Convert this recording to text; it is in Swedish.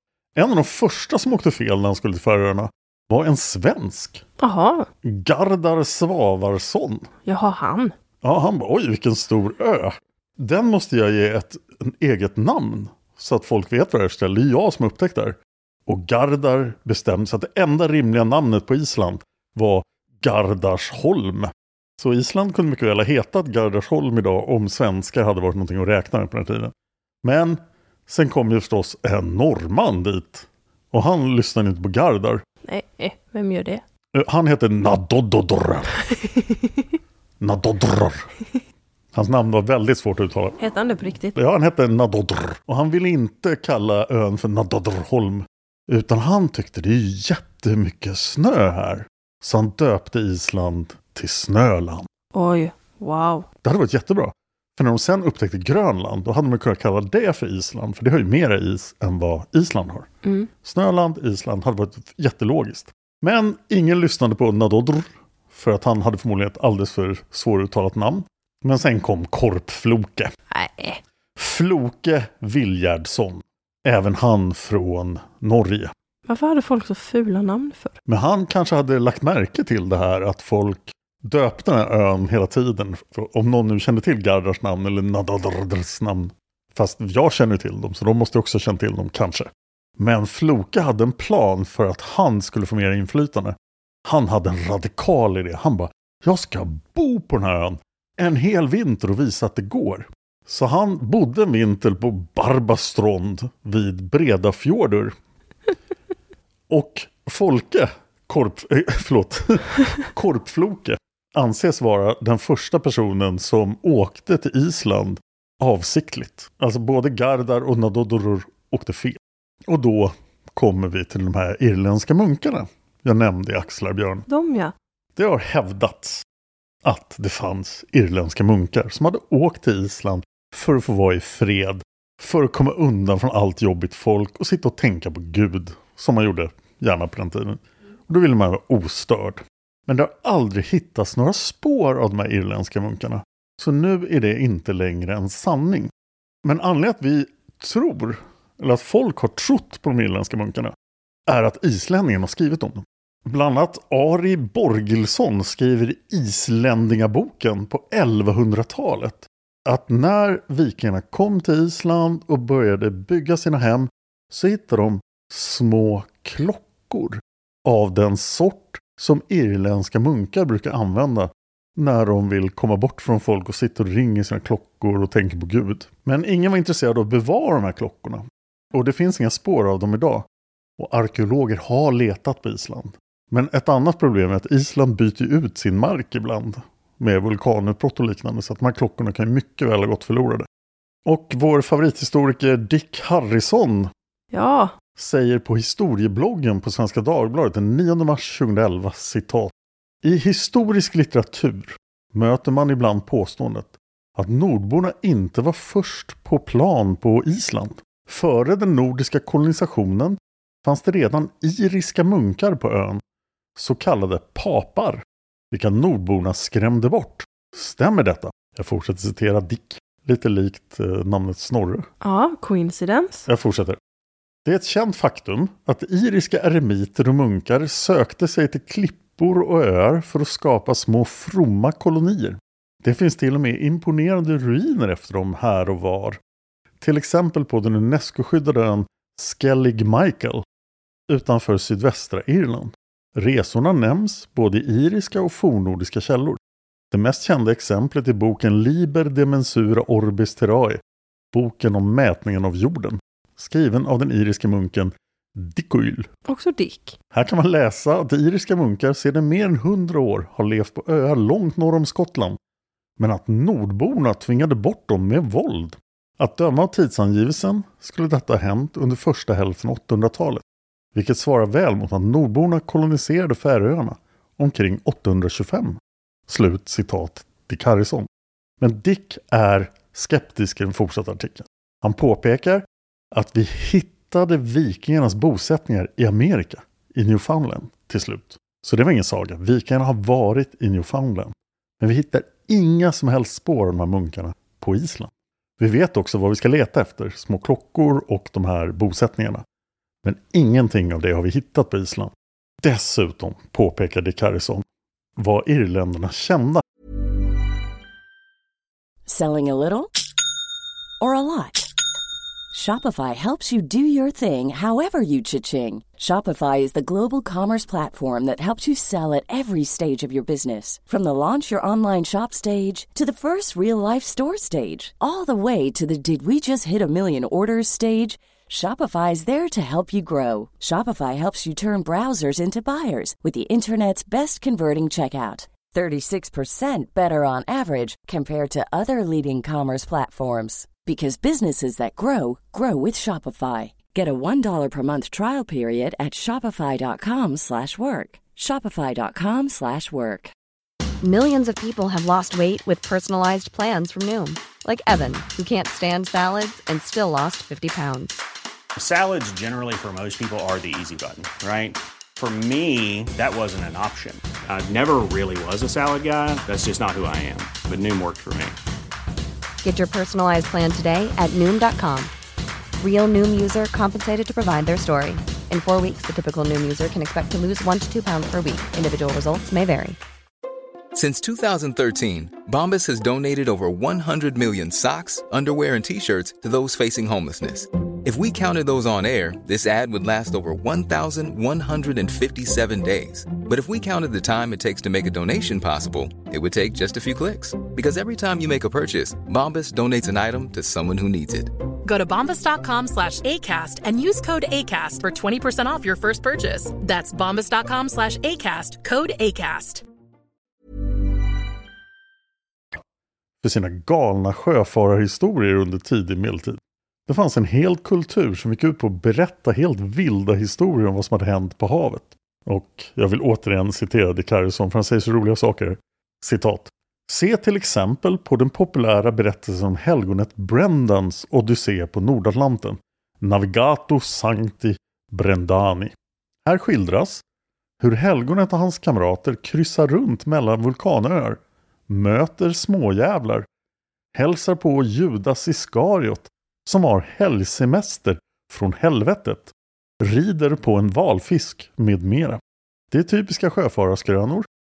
En av de första som åkte fel när han skulle till Färöarna var en svensk. Jaha, Gardar Svavarsson. jaha han. Ja, han bara, oj vilken stor ö. Den måste jag ge ett eget namn. Så att folk vet vad det är för ställe. Det är jag som har upptäckt det. Och Gardar bestämde sig att det enda rimliga namnet på Island var Gardarsholm. Så Island kunde mycket väl ha hetat Gardarsholm idag om svenskar hade varit någonting att räkna med på den tiden. Men sen kom ju förstås en norrman dit. Och han lyssnade inte på Gardar. Nej, vem gör det? Eh, Han heter Nadododor. Nadodor. Hans namn var väldigt svårt att uttala. Hette han det på riktigt? Ja, han hette Nadodr. Och han ville inte kalla ön för Nadodrholm. Utan han tyckte det är jättemycket snö här. Så han döpte Island till Snöland. Oj, wow. Det hade varit jättebra. För när de sen upptäckte Grönland, då hade man kunnat kalla det för Island, för det har ju mera is än vad Island har. Mm. Snöland, Island hade varit jättelogiskt. Men ingen lyssnade på Nadodr, för att han hade förmodligen ett alldeles för svåruttalat namn. Men sen kom Korpfloke. Nej. Floke Viljardsson. Även han från Norge. Varför hade folk så fula namn för? Men han kanske hade lagt märke till det här att folk döpte den här ön hela tiden. För om någon nu kände till Gardars namn eller Nadadrdrs namn. Fast jag känner till dem, så de måste också känna till dem kanske. Men Floke hade en plan för att han skulle få mer inflytande. Han hade en radikal idé. Han bara, jag ska bo på den här ön en hel vinter och visa att det går. Så han bodde en vinter på Barbastrond vid Breda fjordur. Och Folke, Korp, äh, förlåt, Korpfloke, anses vara den första personen som åkte till Island avsiktligt. Alltså både Gardar och Nadodoror åkte fel. Och då kommer vi till de här irländska munkarna jag nämnde i Axlarbjörn. De ja. Det har hävdats att det fanns irländska munkar som hade åkt till Island för att få vara i fred, för att komma undan från allt jobbigt folk och sitta och tänka på Gud, som man gjorde gärna på den tiden. Och då ville man vara ostörd. Men det har aldrig hittats några spår av de här irländska munkarna. Så nu är det inte längre en sanning. Men anledningen att vi tror, eller att folk har trott på de irländska munkarna, är att islänningarna har skrivit om dem. Bland annat Ari Borgilsson skriver i Isländingaboken på 1100-talet att när vikingarna kom till Island och började bygga sina hem så hittade de små klockor av den sort som irländska munkar brukar använda när de vill komma bort från folk och sitter och ringer sina klockor och tänker på Gud. Men ingen var intresserad av att bevara de här klockorna. Och det finns inga spår av dem idag. Och arkeologer har letat på Island. Men ett annat problem är att Island byter ut sin mark ibland med vulkanutbrott och liknande så att de här klockorna kan mycket väl ha gått förlorade. Och vår favorithistoriker Dick Harrison Ja säger på historiebloggen på Svenska Dagbladet den 9 mars 2011 citat. I historisk litteratur möter man ibland påståendet att nordborna inte var först på plan på Island. Före den nordiska kolonisationen fanns det redan iriska munkar på ön, så kallade papar, vilka nordborna skrämde bort. Stämmer detta? Jag fortsätter citera Dick, lite likt eh, namnet Snorre. Ja, coincidence. Jag fortsätter. Det är ett känt faktum att iriska eremiter och munkar sökte sig till klippor och öar för att skapa små fromma kolonier. Det finns till och med imponerande ruiner efter dem här och var. Till exempel på den Unesco-skyddade ön Skellig Michael utanför sydvästra Irland. Resorna nämns både i iriska och fornnordiska källor. Det mest kända exemplet är boken Liber de Mensura Orbis Terrae, boken om mätningen av jorden, skriven av den iriska munken Dickyl. Också Dick. Här kan man läsa att iriska munkar sedan mer än hundra år har levt på öar långt norr om Skottland, men att nordborna tvingade bort dem med våld. Att döma av tidsangivelsen skulle detta ha hänt under första hälften av 800-talet, vilket svarar väl mot att nordborna koloniserade Färöarna omkring 825. Slut citat Dick Harrison. Men Dick är skeptisk i den fortsatta artikeln. Han påpekar att vi hittade vikingarnas bosättningar i Amerika, i Newfoundland, till slut. Så det var ingen saga. Vikingarna har varit i Newfoundland. Men vi hittar inga som helst spår av de här munkarna på Island. Vi vet också vad vi ska leta efter, små klockor och de här bosättningarna. Men ingenting av det har vi hittat på Island. Dessutom, påpekar Dick Harrison, var irländarna kända Selling a little or a lot? Shopify helps you do your thing however you cha-ching. Shopify is the global commerce platform that helps you sell at every stage of your business. From the launch your online shop stage to the first real life store stage, all the way to the did we just hit a million orders stage. Shopify is there to help you grow. Shopify helps you turn browsers into buyers with the internet's best converting checkout. 36% better on average compared to other leading commerce platforms because businesses that grow grow with Shopify. Get a $1 per month trial period at shopify.com/work. shopify.com/work. Millions of people have lost weight with personalized plans from Noom, like Evan, who can't stand salads and still lost 50 pounds. Salads, generally, for most people, are the easy button, right? For me, that wasn't an option. I never really was a salad guy. That's just not who I am. But Noom worked for me. Get your personalized plan today at Noom.com. Real Noom user compensated to provide their story. In four weeks, the typical Noom user can expect to lose one to two pounds per week. Individual results may vary. Since 2013, Bombas has donated over 100 million socks, underwear, and t shirts to those facing homelessness. If we counted those on air, this ad would last over 1,157 days. But if we counted the time it takes to make a donation possible, it would take just a few clicks. Because every time you make a purchase, Bombas donates an item to someone who needs it. Go to bombas.com slash ACAST and use code ACAST for 20% off your first purchase. That's bombas.com slash ACAST, code ACAST. för sina galna sjöfararhistorier under tidig medeltid. Det fanns en hel kultur som gick ut på att berätta helt vilda historier om vad som hade hänt på havet. Och jag vill återigen citera Dick Harrison för han säger så roliga saker. Citat. Se till exempel på den populära berättelsen om helgonet Brendans odyssé på Nordatlanten. Navigato Sancti Brendani. Här skildras hur helgonet och hans kamrater kryssar runt mellan vulkanöar, möter småjävlar, hälsar på Judas Iskariot som har helgsemester från helvetet, rider på en valfisk med mera. Det är typiska sjöfararskrönor